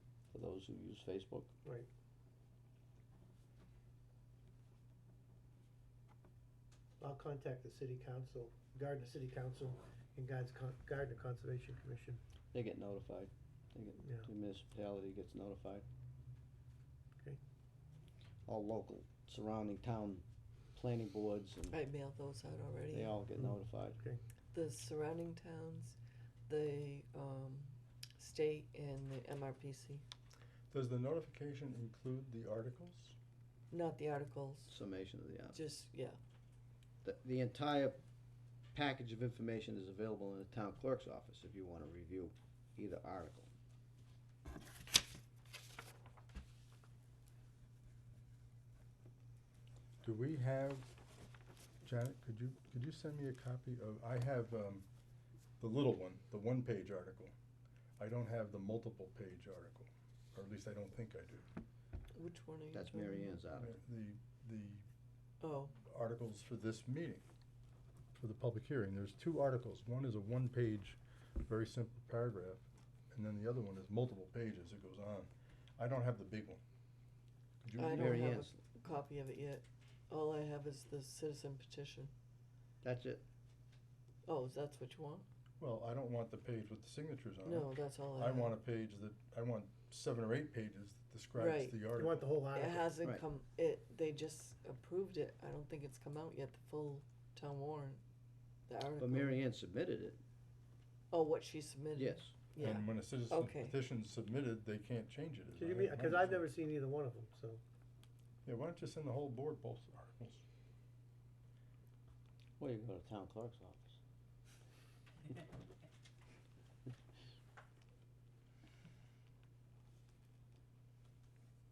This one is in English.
for those who use Facebook. I'll contact the city council, Gardner City Council and Gardner Con- Gardner Conservation Commission. They get notified. They get, Yeah. the municipality gets notified. Okay. All local surrounding town planning boards and I mailed those out already. they all get Mm. notified. The surrounding towns, the, um, state and the MRPC, Does the notification include the articles? not the articles, Summation of the, uh, just, yeah. the, the entire package of information is available in the town clerk's office if you wanna review either article. Do we have, Janet, could you, could you send me a copy of, I have, um, the little one, the one-page article. I don't have the multiple-page article, or at least I don't think I do. Which one are you? That's talking Mary about? Ann's article. The, the Oh, articles for this meeting, for the public hearing, there's two articles. One is a one-page, very simple paragraph, and then the other one is multiple pages, it goes on. I don't have the big one. Could you I don't email- Mary have a- Ann's, copy of it yet. All I have is the citizen petition. that's it. Oh, that's what you want? Well, I don't want the page with the signatures on it. No, that's all Uh-huh. I I have. want a page that, I want seven or eight pages that describes Right. the You want article. the whole It article? Right. hasn't come, it, they just approved it. I don't think it's come out yet, the full town warrant, the article. But Mary Ann submitted it, Oh, what she submitted? yes. Yeah, And when a citizen Okay. petition's submitted, they can't change it. is Can you my be, cause understanding. I've never seen either one of them, so. Yeah, why don't you send the whole board both articles? Well, you can go to town clerk's office.